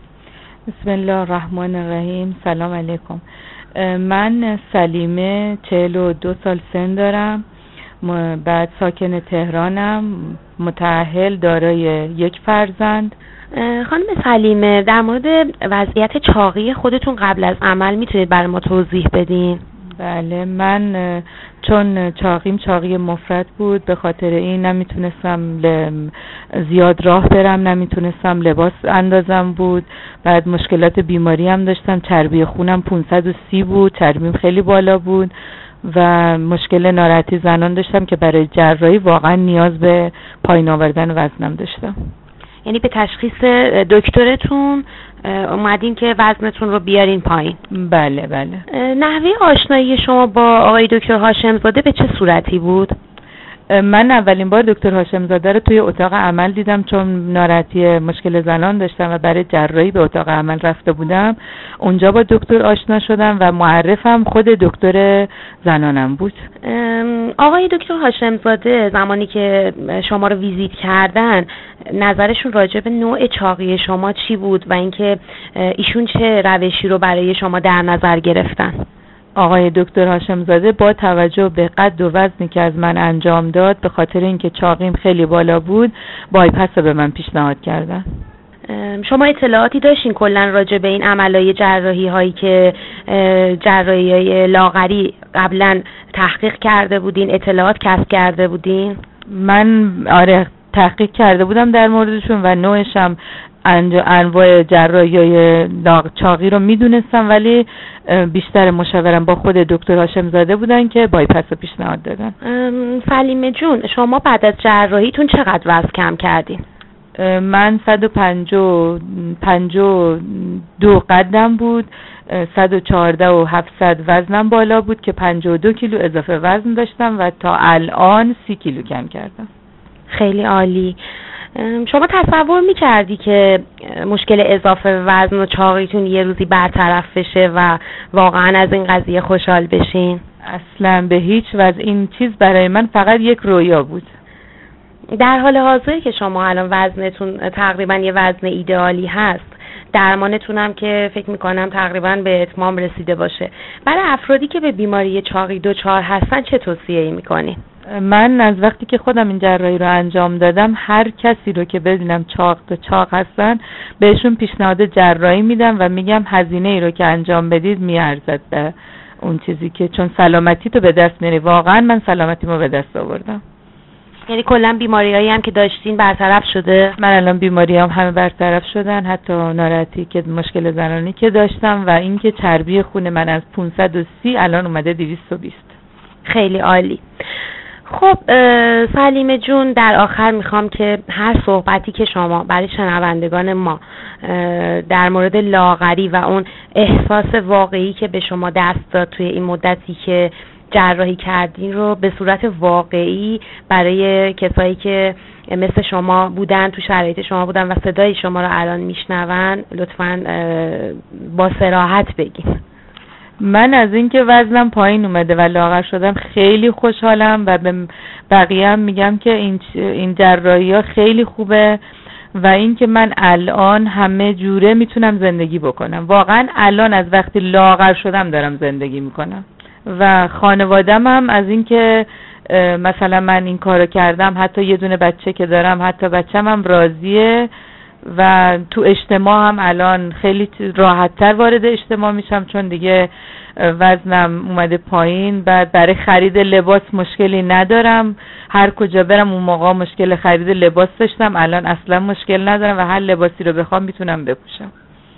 بسم الله الرحمن الرحیم. سلام علیکم. من سلیمه چهل و دو سال سن دارم. بعد ساکن تهرانم متعهل دارای یک فرزند. خانم سلیمه در مورد وضعیت چاقی خودتون قبل از عمل می‌تونید برای ما توضیح بدین؟ بله من چون چاقیم چاقی مفرد بود به خاطر این نمی‌تونستم زیاد راه برم نمی‌تونستم لباس اندازم بود. بعد مشکلات بیماری هم داشتم چربی خونم 530 بود چربیم خیلی بالا بود. و مشکل ناراحتی زنان داشتم که برای جراحی واقعا نیاز به پایین آوردن وزنم داشتم. یعنی به تشخیص دکترتون اومدین که وزنتون رو بیارین پایین. بله بله. نحوه آشنایی شما با آقای دکتر هاشم زاده به چه صورتی بود؟ من اولین بار دکتر هاشم زاده رو توی اتاق عمل دیدم چون ناراحتی مشکل زنان داشتم و برای جراحی به اتاق عمل رفته بودم. اونجا با دکتر آشنا شدم و معرفم خود دکتر زنانم بود. آقای دکتر هاشم زاده زمانی که شما رو ویزیت کردن نظرشون راجع به نوع چاقی شما چی بود و اینکه ایشون چه روشی رو برای شما در نظر گرفتن؟ آقای دکتر هاشم زاده با توجه به قد و وزنی که از من انجام داد به خاطر اینکه چاقیم خیلی بالا بود بایپس رو به من پیشنهاد کردن. شما اطلاعاتی داشتین کلا راجع به این عملای جراحی هایی که جراحی های لاغری قبلا تحقیق کرده بودین اطلاعات کسب کرده بودین؟ من آره تحقیق کرده بودم در موردشون و نوعشم انواع جراحی های چاقی رو می‌دونستم ولی بیشتر مشاورم با خود دکتر هاشم زاده بودن که بایپس رو پیشنهاد دادن. سلیمه جون شما بعد از جراحیتون چقدر وزن کم کردین؟ من 150 دو قدم بود 114 و 700 وزنم بالا بود که 52 کیلو اضافه وزن داشتم و تا الان 30 کیلو کم کردم. خیلی عالی. شما تصور می‌کردی که مشکل اضافه وزن و چاقیتون یه روزی برطرف بشه و واقعا از این قضیه خوشحال بشین؟ اصلا به هیچ وجه. این چیز برای من فقط یک رویا بود. در حال حاضر که شما الان وزنتون تقریبا یه وزن ایدئالی هست درمانتونم که فکر می‌کنم تقریبا به اتمام رسیده باشه. برای افرادی که به بیماری چاقی دچار هستن چه توصیه ای می‌کنین؟ من از وقتی که خودم این جراحی رو انجام دادم هر کسی رو که ببینم چاق تو چاق هستن بهشون پیشنهاد جراحی میدم و میگم هزینه ای رو که انجام بدید میارزد به اون چیزی که چون سلامتی تو به دست میری واقعا من سلامتیمو به دست آوردم. یعنی کلا بیماریایی هم که داشتین برطرف شده؟ من الان بیماری هم همه برطرف شدن حتی ناراحتی که مشکل زنانی که داشتم و اینکه چربی خون من از 530 الان اومده 220 خیلی عالی. خب سلیمه جون در آخر می‌خوام که هر صحبتی که شما برای شنوندگان ما در مورد لاغری و اون احساس واقعی که به شما دست داد توی این مدتی که جراحی کردین رو به صورت واقعی برای کسایی که مثل شما بودن تو شرایط شما بودن و صدای شما رو الان میشنون لطفا با سراحت بگین. من از اینکه وزنم پایین اومده و لاغر شدم خیلی خوشحالم و به بقیه هم میگم که این این جراحی ها خیلی خوبه و اینکه من الان همه جوره می‌تونم زندگی بکنم. واقعا الان از وقتی لاغر شدم دارم زندگی می‌کنم. و خانوادم هم از اینکه مثلا من این کارو کردم حتی یه دونه بچه که دارم حتی بچم هم راضیه. و تو اجتماع هم الان خیلی راحتتر وارد اجتماع میشم چون دیگه وزنم اومده پایین. بعد برای خرید لباس مشکلی ندارم. هر کجا برم اون موقع مشکل خرید لباس داشتم. الان اصلا مشکل ندارم و هر لباسی رو بخوام می‌تونم بپوشم.